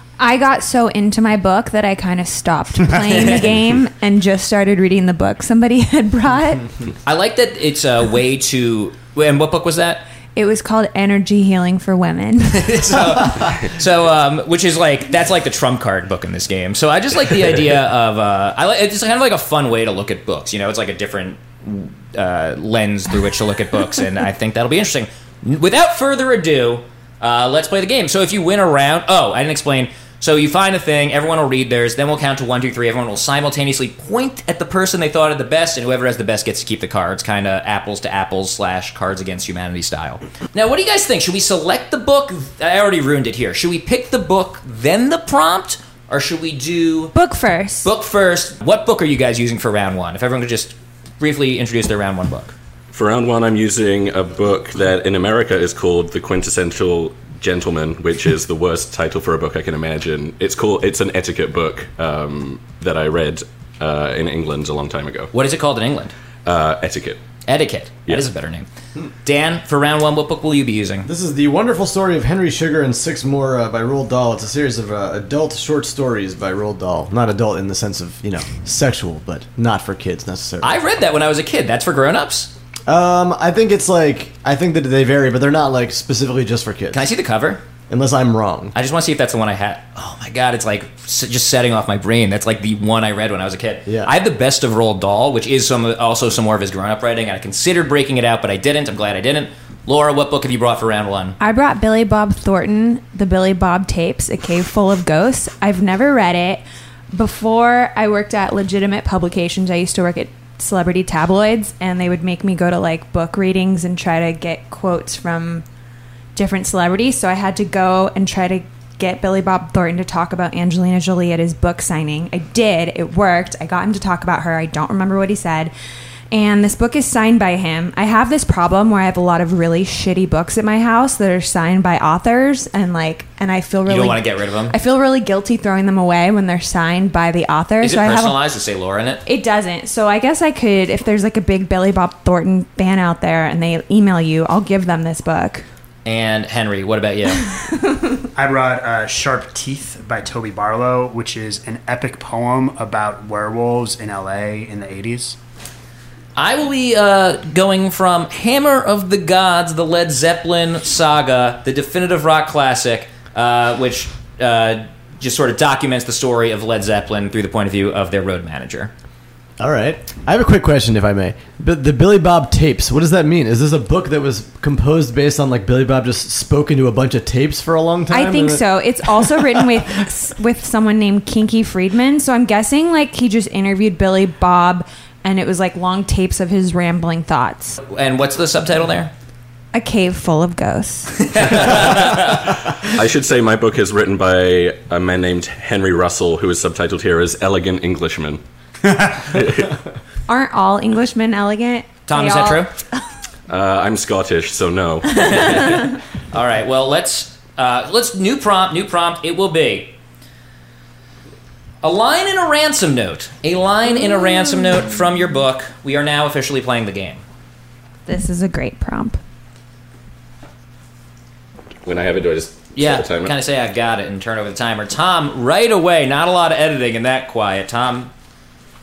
I got so into my book that I kind of stopped playing the game and just started reading the book somebody had brought. I like that it's a way to. And what book was that? It was called Energy Healing for Women. So, um, which is like that's like the trump card book in this game. So I just like the idea of uh, I like it's kind of like a fun way to look at books. You know, it's like a different uh, lens through which to look at books, and I think that'll be interesting. Without further ado, uh, let's play the game. So if you win a round, oh, I didn't explain. So you find a thing, everyone will read theirs, then we'll count to one, two, three. Everyone will simultaneously point at the person they thought had the best, and whoever has the best gets to keep the cards, kind of apples to apples slash Cards Against Humanity style. Now, what do you guys think? Should we select the book? I already ruined it here. Should we pick the book then the prompt, or should we do book first. book first? What book are you guys using for round one? If everyone could just briefly introduce their round one book. For round one, I'm using a book that in America is called The Quintessential Gentleman, which is the worst title for a book I can imagine. It's called. It's an etiquette book um, that I read uh, in England a long time ago. What is it called in England? Uh, etiquette. Etiquette. Yeah. That is a better name. Dan, for round one, what book will you be using? This is the wonderful story of Henry Sugar and Six More uh, by Roald Dahl. It's a series of uh, adult short stories by Roald Dahl. Not adult in the sense of, you know, sexual, but not for kids necessarily. I read that when I was a kid. That's for grown-ups. um, I think it's like, I think that they vary, but they're not like specifically just for kids. Can I see the cover? unless I'm wrong. I just want to see if that's the one I had. Oh my god, it's like s- just setting off my brain. That's like the one I read when I was a kid. Yeah. I have the best of Roald Dahl, which is some also some more of his grown up writing. and I considered breaking it out, but I didn't. I'm glad I didn't. Laura, what book have you brought for round one? I brought Billy Bob Thornton, the Billy Bob tapes, A Cave Full of Ghosts. I've never read it. Before I worked at legitimate publications, I used to work at celebrity tabloids, and they would make me go to like book readings and try to get quotes from different celebrities. So I had to go and try to get Billy Bob Thornton to talk about Angelina Jolie at his book signing. I did. It worked. I got him to talk about her. I don't remember what he said. And this book is signed by him. I have this problem where I have a lot of really shitty books at my house that are signed by authors and like and I feel really don't wanna get rid of 'em? I feel really guilty throwing them away when they're signed by the author. Is it so I have a- personalized to say Laura in it? it doesn't. So I guess I could, if there's like a big Billy Bob Thornton fan out there and they email you, I'll give them this book. And Henry, what about you? I brought uh, Sharp Teeth by Toby Barlow, which is an epic poem about werewolves in LA in the 80s. I will be uh, going from Hammer of the Gods, the Led Zeppelin saga, the definitive rock classic, uh, which uh, just sort of documents the story of Led Zeppelin through the point of view of their road manager. All right. I have a quick question, if I may. But the Billy Bob tapes. What does that mean? Is this a book that was composed based on like Billy Bob just spoken to a bunch of tapes for a long time? I think and- so. It's also written with with someone named Kinky Friedman. So I'm guessing like he just interviewed Billy Bob and it was like long tapes of his rambling thoughts. And what's the subtitle there? A cave full of ghosts. I should say my book is written by a man named Henry Russell, who is subtitled here as Elegant Englishman. Aren't all Englishmen elegant? Tom, They is that all- true? Uh, I'm Scottish, so no. All right. Well, let's uh, let's new prompt. New prompt. It will be a line in a ransom note. A line in a ransom note from your book. We are now officially playing the game. This is a great prompt. when I have it, do I just Yeah, set the timer? kind of say I got it and turn over the timer. Tom, right away. Not a lot of editing in that quiet. Tom,